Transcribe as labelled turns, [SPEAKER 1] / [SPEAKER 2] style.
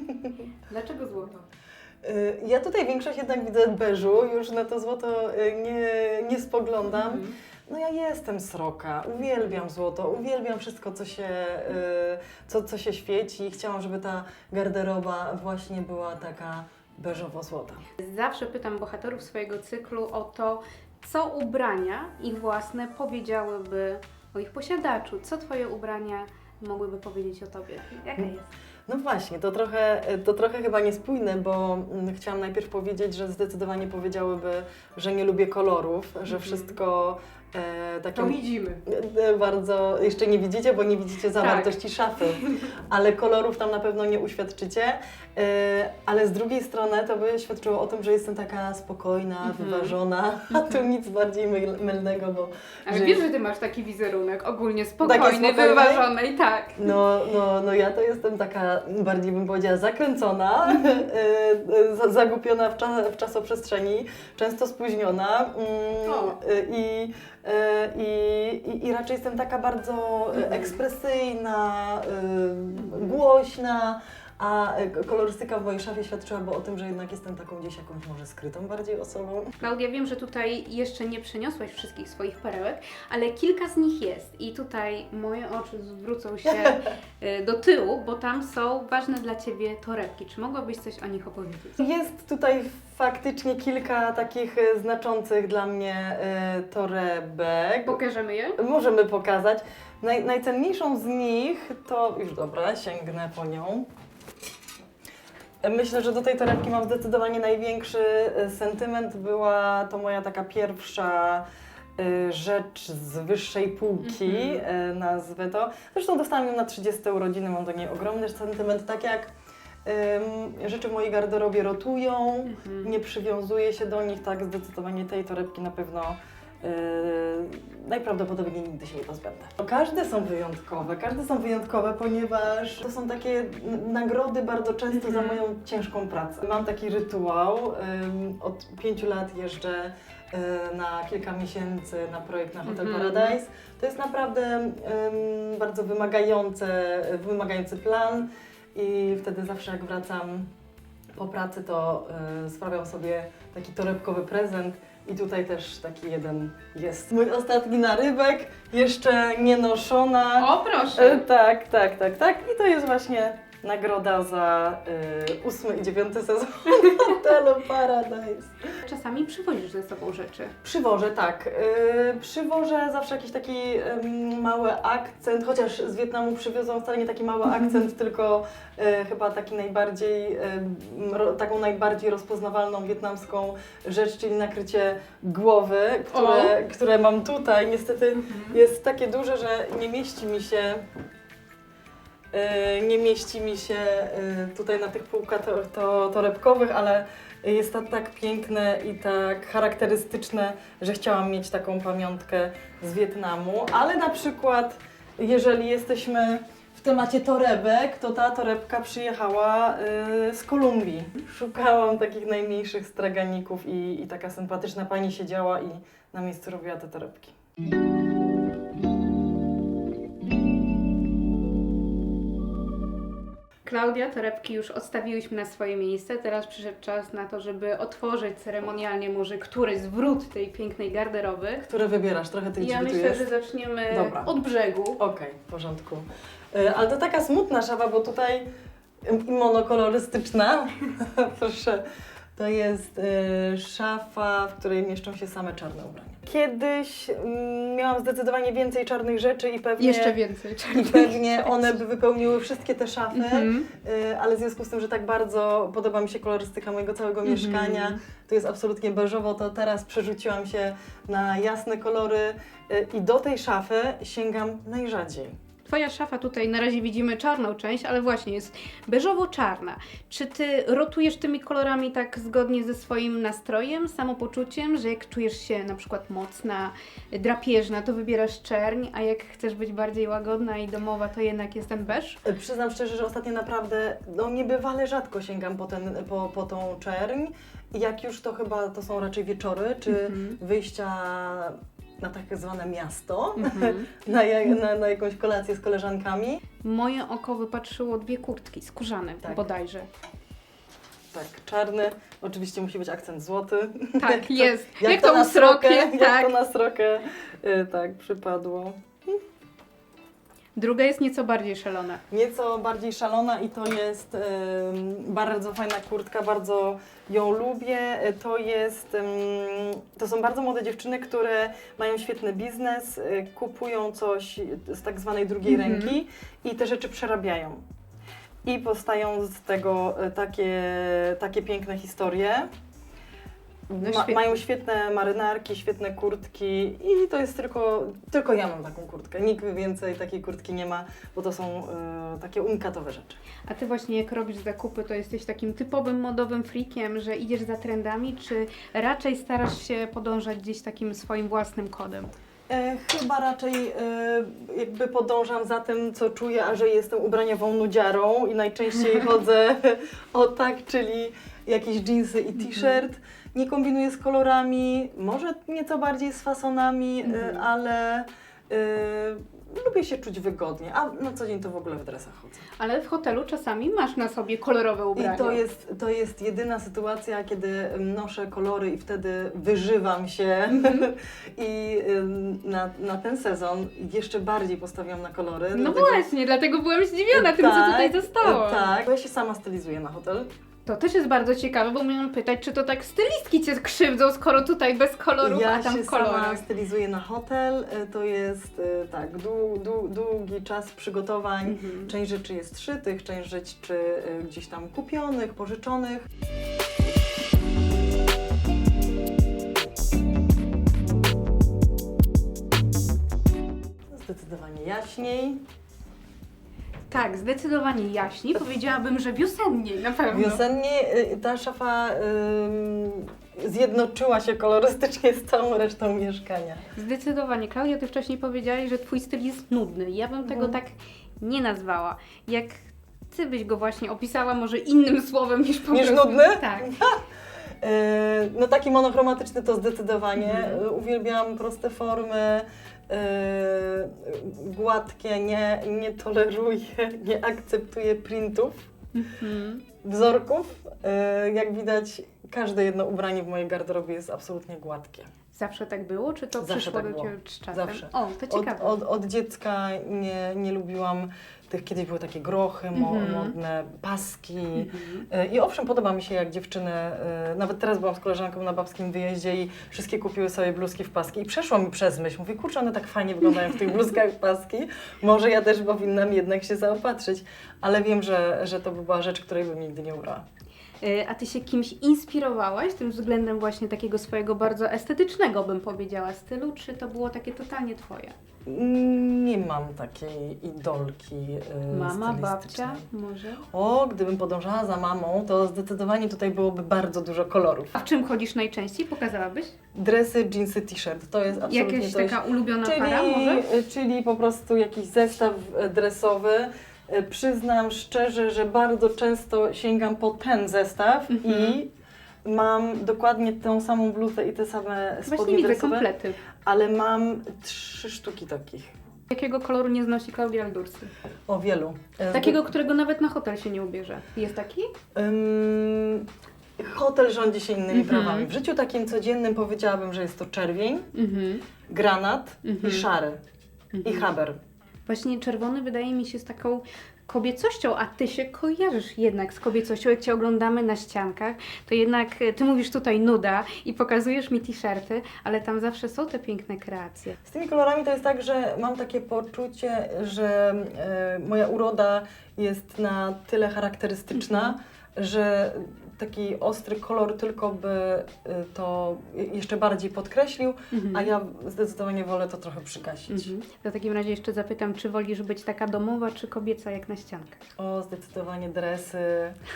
[SPEAKER 1] Dlaczego złoto?
[SPEAKER 2] Y, Ja tutaj większość jednak widzę beżu, już na to złoto y, nie, nie spoglądam.
[SPEAKER 1] Mhm.
[SPEAKER 2] No ja jestem sroka, uwielbiam złoto, uwielbiam wszystko, co się, y, co, co się świeci. Chciałam, żeby ta garderoba właśnie była taka beżowo-złota.
[SPEAKER 1] Zawsze pytam bohaterów swojego cyklu o to, co ubrania ich własne powiedziałyby o ich posiadaczu. Co Twoje ubrania mogłyby powiedzieć o Tobie? Jaka jest?
[SPEAKER 2] No właśnie, to trochę, to trochę chyba niespójne, bo mm, chciałam najpierw powiedzieć, że zdecydowanie powiedziałyby, że nie lubię kolorów, że
[SPEAKER 1] Mhm.
[SPEAKER 2] wszystko e, takie...
[SPEAKER 1] widzimy.
[SPEAKER 2] E, Bardzo, jeszcze nie widzicie, bo nie widzicie zawartości szafy, ale kolorów tam na pewno nie uświadczycie. E, Ale z drugiej strony to by świadczyło o tym, że jestem taka spokojna,
[SPEAKER 1] Mhm.
[SPEAKER 2] wyważona, a tu nic bardziej myl- mylnego, bo
[SPEAKER 1] Ale
[SPEAKER 2] że-
[SPEAKER 1] wiesz, że Ty masz taki wizerunek ogólnie spokojny,
[SPEAKER 2] spokojny?
[SPEAKER 1] wyważony i tak.
[SPEAKER 2] No, no, no ja to jestem taka, bardziej bym powiedziała, zakręcona, e, za- zagupiona w, cza, w czasoprzestrzeni, często spóźniona mm, e, i, i, i, i raczej jestem taka bardzo e,
[SPEAKER 1] Mhm.
[SPEAKER 2] ekspresyjna, e, głośna, a e, kolorystyka w mojej szafie świadczyłaby o tym, że jednak jestem taką gdzieś jakąś może skrytą bardziej osobą.
[SPEAKER 1] Klaudia, wiem, że tutaj jeszcze nie przeniosłaś wszystkich swoich perełek, ale kilka z nich jest i tutaj moje oczy zwrócą się y, do tyłu, bo tam są ważne dla Ciebie torebki. Czy mogłabyś coś o nich opowiedzieć?
[SPEAKER 2] Jest tutaj faktycznie kilka takich e, znaczących dla mnie e, torebek.
[SPEAKER 1] Pokażemy je?
[SPEAKER 2] Możemy pokazać. Naj, najcenniejszą z nich to, już dobra, sięgnę po nią. Myślę, że do tej torebki mam zdecydowanie największy e, sentyment. Była to moja taka pierwsza e, rzecz z wyższej półki,
[SPEAKER 1] Mhm.
[SPEAKER 2] e, nazwę to. Zresztą dostałam ją na 30 urodziny, mam do niej ogromny sentyment. Tak jak rzeczy w mojej garderobie rotują,
[SPEAKER 1] Mhm.
[SPEAKER 2] nie przywiązuję się do nich, tak zdecydowanie tej torebki na pewno yy, najprawdopodobniej nigdy się nie pozbędę. Każde są wyjątkowe, każde są wyjątkowe, ponieważ to są takie nagrody bardzo często za
[SPEAKER 1] Mhm.
[SPEAKER 2] moją ciężką pracę. Mam taki rytuał, ym, od pięciu lat jeżdżę yy, na kilka miesięcy na projekt na Hotel
[SPEAKER 1] Mhm.
[SPEAKER 2] Paradise. To jest naprawdę ym, bardzo wymagające, wymagający plan i wtedy zawsze jak wracam po pracy, to y, sprawiam sobie taki torebkowy prezent i tutaj też taki jeden jest. Mój ostatni narybek, jeszcze nie noszona.
[SPEAKER 1] O,
[SPEAKER 2] E,
[SPEAKER 1] proszę!
[SPEAKER 2] tak, tak, tak, tak. I to jest właśnie nagroda za y, ósmy i dziewiąty sezon Hotelu Paradise.
[SPEAKER 1] Czasami przywozisz ze sobą rzeczy.
[SPEAKER 2] Przywożę, tak. Yy, przywożę zawsze jakiś taki ym, mały akcent, chociaż z Wietnamu przywiozą wcale nie taki mały akcent, tylko y, chyba taki najbardziej, ym, ro, taką najbardziej rozpoznawalną wietnamską rzecz, czyli nakrycie głowy, które, które mam tutaj. Niestety jest takie duże, że nie mieści mi się y, nie mieści mi się y, tutaj na tych półkach to, to, torebkowych, ale jest to tak piękne i tak charakterystyczne, że chciałam mieć taką pamiątkę z Wietnamu. Ale na przykład, jeżeli jesteśmy w temacie torebek, to ta torebka przyjechała y, z Kolumbii. Szukałam takich najmniejszych straganików i, i taka sympatyczna pani siedziała i na miejscu robiła te torebki.
[SPEAKER 1] Klaudia, torebki już odstawiłyśmy na swoje miejsce. Teraz przyszedł czas na to, żeby otworzyć ceremonialnie może któryś zwrót tej pięknej garderoby.
[SPEAKER 2] Które wybierasz? Trochę tych
[SPEAKER 1] Ja
[SPEAKER 2] drzwi tu
[SPEAKER 1] myślę,
[SPEAKER 2] jest.
[SPEAKER 1] że zaczniemy
[SPEAKER 2] Dobra.
[SPEAKER 1] od brzegu.
[SPEAKER 2] Okej, w porządku. Y, Ale to taka smutna szafa, bo tutaj monokolorystyczna. Proszę. To jest y, szafa, w której mieszczą się same czarne ubrania. Kiedyś mm, miałam zdecydowanie więcej czarnych rzeczy i pewnie,
[SPEAKER 1] Jeszcze więcej.
[SPEAKER 2] i pewnie one by wypełniły wszystkie te szafy,
[SPEAKER 1] Mhm.
[SPEAKER 2] y, ale w związku z tym, że tak bardzo podoba mi się kolorystyka mojego całego
[SPEAKER 1] Mhm.
[SPEAKER 2] mieszkania, to jest absolutnie beżowo, to teraz przerzuciłam się na jasne kolory y, i do tej szafy sięgam najrzadziej.
[SPEAKER 1] Twoja szafa tutaj na razie widzimy czarną część, ale właśnie jest beżowo-czarna. Czy ty rotujesz tymi kolorami tak zgodnie ze swoim nastrojem, samopoczuciem, że jak czujesz się na przykład mocna, drapieżna, to wybierasz czerń, a jak chcesz być bardziej łagodna i domowa, to jednak jest ten beż?
[SPEAKER 2] Y, Przyznam szczerze, że ostatnio naprawdę no, niebywale rzadko sięgam po, ten, po, po tą czerń. Jak już to chyba to są raczej wieczory, czy
[SPEAKER 1] Mhm.
[SPEAKER 2] wyjścia na tak zwane miasto,
[SPEAKER 1] Mhm.
[SPEAKER 2] na, na, na jakąś kolację z koleżankami.
[SPEAKER 1] Moje oko wypatrzyło dwie kurtki skórzane
[SPEAKER 2] Tak.
[SPEAKER 1] bodajże.
[SPEAKER 2] Tak, czarny, oczywiście musi być akcent złoty.
[SPEAKER 1] Tak,
[SPEAKER 2] to-
[SPEAKER 1] jest.
[SPEAKER 2] Jak,
[SPEAKER 1] Jak
[SPEAKER 2] to,
[SPEAKER 1] to
[SPEAKER 2] na srokę, jak
[SPEAKER 1] tak.
[SPEAKER 2] to na srokę, y, tak, przypadło.
[SPEAKER 1] Druga jest nieco bardziej szalona.
[SPEAKER 2] Nieco bardziej szalona i to jest em, bardzo fajna kurtka, bardzo ją lubię. E, To jest, em, to są bardzo młode dziewczyny, które mają świetny biznes, e, kupują coś z tak zwanej drugiej
[SPEAKER 1] Mhm.
[SPEAKER 2] ręki i te rzeczy przerabiają. I powstają z tego e, takie, takie piękne historie.
[SPEAKER 1] No
[SPEAKER 2] Ma, mają świetne marynarki, świetne kurtki i to jest tylko, tylko ja mam taką kurtkę. Nikt więcej takiej kurtki nie ma, bo to są e, takie unikatowe rzeczy.
[SPEAKER 1] A ty właśnie jak robisz zakupy, to jesteś takim typowym modowym freakiem, że idziesz za trendami, czy raczej starasz się podążać gdzieś takim swoim własnym kodem?
[SPEAKER 2] E, chyba raczej e, jakby podążam za tym, co czuję, a że jestem ubraniową nudziarą i najczęściej chodzę o tak, czyli jakieś dżinsy i t-shirt. Nie kombinuję z kolorami, może nieco bardziej z fasonami, e,
[SPEAKER 1] Mhm.
[SPEAKER 2] ale e, lubię się czuć wygodnie, a na co dzień to w ogóle w dresach chodzę.
[SPEAKER 1] Ale w hotelu czasami masz na sobie kolorowe ubrania.
[SPEAKER 2] I to jest, to jest jedyna sytuacja, kiedy noszę kolory i wtedy wyżywam się. I ym, na, na ten sezon jeszcze bardziej postawiłam na kolory.
[SPEAKER 1] No
[SPEAKER 2] dlatego-
[SPEAKER 1] właśnie, dlatego byłam zdziwiona tym, co
[SPEAKER 2] Tak,
[SPEAKER 1] tutaj zostało.
[SPEAKER 2] Tak, bo ja się sama stylizuję na hotel.
[SPEAKER 1] To też jest bardzo ciekawe, bo miałam pytać, czy to tak stylistki cię krzywdzą, skoro tutaj bez kolorów,
[SPEAKER 2] ja
[SPEAKER 1] a tam
[SPEAKER 2] się
[SPEAKER 1] w kolorach.
[SPEAKER 2] sama stylizuję na hotel. Y, To jest y, tak, dłu, dłu, długi czas przygotowań.
[SPEAKER 1] Mhm.
[SPEAKER 2] Część rzeczy jest szytych, część rzeczy y, gdzieś tam kupionych, pożyczonych. Zdecydowanie jaśniej.
[SPEAKER 1] Tak, zdecydowanie jaśniej. Powiedziałabym, że wiosenniej na pewno.
[SPEAKER 2] Wiosennie y, ta szafa ym, zjednoczyła się kolorystycznie z całą resztą mieszkania.
[SPEAKER 1] Zdecydowanie. Klaudia, ty wcześniej powiedziałaś, że twój styl jest nudny. Ja bym tego
[SPEAKER 2] Mhm.
[SPEAKER 1] tak nie nazwała. Jak ty byś go właśnie opisała może innym słowem niż po
[SPEAKER 2] Niż
[SPEAKER 1] prostu.
[SPEAKER 2] nudny?
[SPEAKER 1] Tak.
[SPEAKER 2] Y, No taki monochromatyczny to zdecydowanie.
[SPEAKER 1] Mhm.
[SPEAKER 2] Y, Uwielbiam proste formy, y, gładkie, nie, nie toleruję, nie akceptuję printów,
[SPEAKER 1] Mhm.
[SPEAKER 2] wzorków. Jak widać, każde jedno ubranie w mojej garderobie jest absolutnie gładkie.
[SPEAKER 1] Zawsze tak było, czy to
[SPEAKER 2] Zawsze
[SPEAKER 1] przyszło
[SPEAKER 2] tak
[SPEAKER 1] do ciebie z czasem?
[SPEAKER 2] Zawsze.
[SPEAKER 1] O, to
[SPEAKER 2] Od,
[SPEAKER 1] ciekawe.
[SPEAKER 2] od, od dziecka nie, nie lubiłam tych, kiedyś były takie grochy mo,
[SPEAKER 1] Mhm.
[SPEAKER 2] modne, paski.
[SPEAKER 1] Mhm.
[SPEAKER 2] Y, I owszem, podoba mi się, jak dziewczyny, y, nawet teraz byłam z koleżanką na babskim wyjeździe i wszystkie kupiły sobie bluzki w paski i przeszło mi przez myśl, mówię, kurczę, one tak fajnie wyglądają w tych bluzkach w paski, może ja też powinnam jednak się zaopatrzyć, ale wiem, że, że to by była rzecz, której bym nigdy nie ubrała.
[SPEAKER 1] Y, A ty się kimś inspirowałaś tym względem właśnie takiego swojego bardzo estetycznego, bym powiedziała, stylu, czy to było takie totalnie twoje?
[SPEAKER 2] Mm, Nie mam takiej idolki y,
[SPEAKER 1] Mama, babcia, może?
[SPEAKER 2] O, gdybym podążała za mamą, to zdecydowanie tutaj byłoby bardzo dużo kolorów.
[SPEAKER 1] A w czym chodzisz najczęściej? Pokazałabyś?
[SPEAKER 2] Dresy, jeansy, t-shirt, to jest absolutnie
[SPEAKER 1] Jakaś taka ulubiona
[SPEAKER 2] Czyli,
[SPEAKER 1] para może?
[SPEAKER 2] czyli po prostu jakiś zestaw e, dresowy. E, Przyznam szczerze, że bardzo często sięgam po ten zestaw
[SPEAKER 1] Mhm.
[SPEAKER 2] i mam dokładnie tę samą bluzę i te same
[SPEAKER 1] Właśnie
[SPEAKER 2] spodnie
[SPEAKER 1] widzę
[SPEAKER 2] dresowe,
[SPEAKER 1] komplety.
[SPEAKER 2] ale mam trzy sztuki takich.
[SPEAKER 1] Jakiego koloru nie znosi Klaudia Aldursy?
[SPEAKER 2] O wielu. E,
[SPEAKER 1] Takiego, którego nawet na hotel się nie ubierze. Jest taki?
[SPEAKER 2] Ym, hotel rządzi się innymi
[SPEAKER 1] Mhm.
[SPEAKER 2] prawami. W życiu takim codziennym powiedziałabym, że jest to czerwień,
[SPEAKER 1] Mhm.
[SPEAKER 2] granat
[SPEAKER 1] Mhm.
[SPEAKER 2] i szary. I haber.
[SPEAKER 1] Właśnie czerwony wydaje mi się z taką kobiecością, a ty się kojarzysz jednak z kobiecością. Jak cię oglądamy na ściankach, to jednak e, ty mówisz tutaj nuda i pokazujesz mi t-shirty, ale tam zawsze są te piękne kreacje.
[SPEAKER 2] Z tymi kolorami to jest tak, że mam takie poczucie, że e, moja uroda jest na tyle charakterystyczna, że taki ostry kolor tylko by e, to jeszcze bardziej podkreślił,
[SPEAKER 1] Mhm.
[SPEAKER 2] a ja zdecydowanie wolę to trochę przygasić.
[SPEAKER 1] Mhm. To w takim razie jeszcze zapytam, czy wolisz być taka domowa, czy kobieca jak na ściankach?
[SPEAKER 2] O, zdecydowanie dresy,